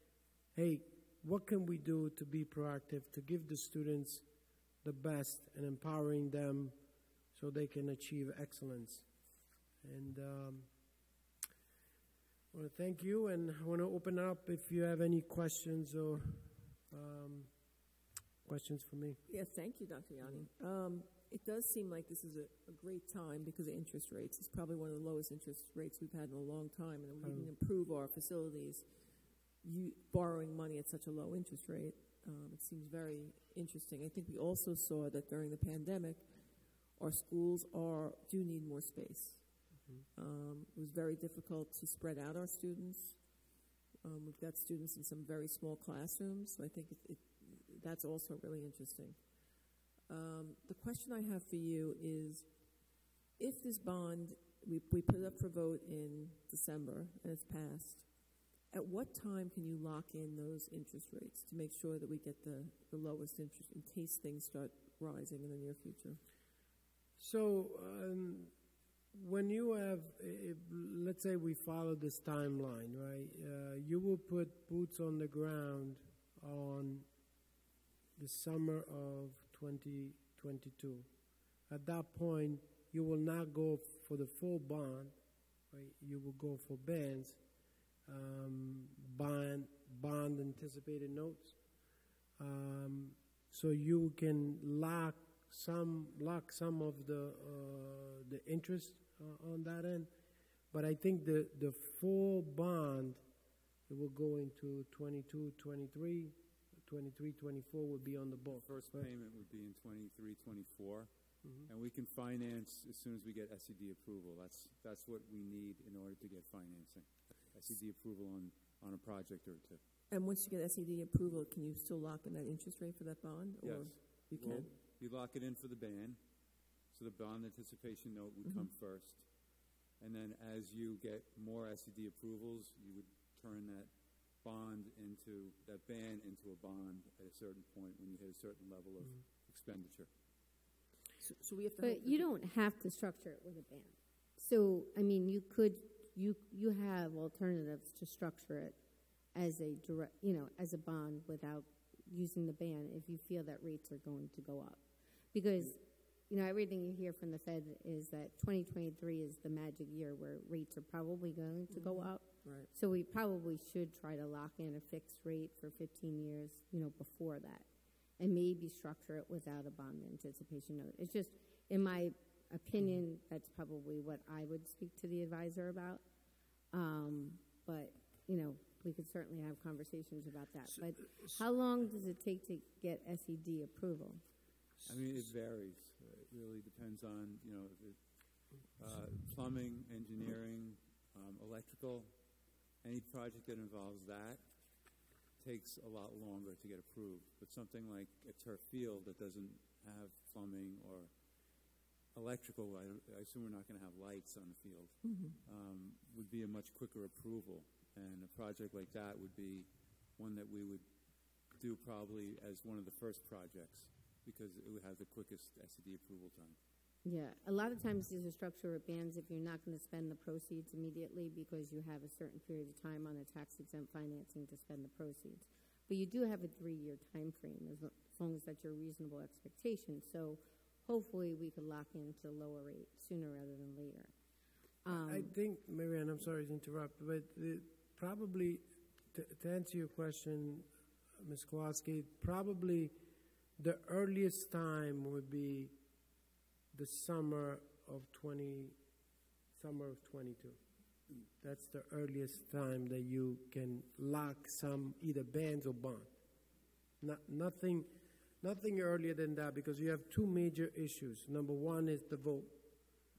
"Hey, what can we do to be proactive, to give the students the best, and empowering them so they can achieve excellence?" And um, I want to thank you, and I want to open up if you have any questions or um, questions for me. Yes, thank you, Dr. Ianni. Um, it does seem like this is a, a, great time because of interest rates. It's probably one of the lowest interest rates we've had in a long time, and we can improve our facilities you, borrowing money at such a low interest rate. Um, it seems very interesting. I think we also saw that during the pandemic, our schools are do need more space. Mm-hmm. Um, it was very difficult to spread out our students. Um, we've got students in some very small classrooms, so I think it, it, that's also really interesting. Um, the question I have for you is if this bond, we, we put it up for vote in December and it's passed, at what time can you lock in those interest rates to make sure that we get the, the lowest interest in case things start rising in the near future? So, um, when you have, if, let's say we follow this timeline, right? Uh, you will put boots on the ground on the summer of 2022. At that point, you will not go for the full bond, right? You will go for bands, um, bond, bond anticipated notes. Um, so you can lock some lock some of the uh, the interest uh, on that end, but I think the the full bond it will go into 22, 23, 23, 24 would be on the book. The first payment would be in 23, 24. Mm-hmm. And we can finance as soon as we get SED approval. That's, that's what we need in order to get financing. SED approval on, on a project or two. And once you get SED approval, can you still lock in that interest rate for that bond? Yes. Or you can? Well, you lock it in for the band. So the bond anticipation note would Mhm. come first. And then as you get more SED approvals, you would turn that bond into, that ban into a bond at a certain point when you hit a certain level of mm-hmm. expenditure. So, so we have to. But you don't have to structure it with a band. So, I mean, you could, you, you have alternatives to structure it as a direct, you know, as a bond without using the ban if you feel that rates are going to go up. Because, you know, everything you hear from the Fed is that 2023 is the magic year where rates are probably going to go mm-hmm. up. Right. So we probably should try to lock in a fixed rate for 15 years, you know, before that, and maybe structure it without a bond anticipation note. It's just, in my opinion, that's probably what I would speak to the advisor about. Um, but you know, we could certainly have conversations about that. But how long does it take to get SED approval? I mean, it varies. It really depends on, you know, if it, uh, plumbing, engineering, um, electrical, any project that involves that takes a lot longer to get approved. But something like a turf field that doesn't have plumbing or electrical, I, I assume we're not going to have lights on the field, Mhm. um, would be a much quicker approval. And a project like that would be one that we would do probably as one of the first projects because it would have the quickest SED approval time. Yeah, a lot of times these are structural bands if you're not going to spend the proceeds immediately because you have a certain period of time on a tax exempt financing to spend the proceeds. But you do have a three year time frame as, long as that's your reasonable expectation. So hopefully we could lock into a lower rate sooner rather than later. Um, I think, Marianne, I'm sorry to interrupt, but it probably, to, to answer your question, Ms. Kowalski, probably the earliest time would be the summer of 20, summer of 22. That's the earliest time that you can lock some either bands or bond. Not, nothing, nothing earlier than that because you have two major issues. Number one is the vote,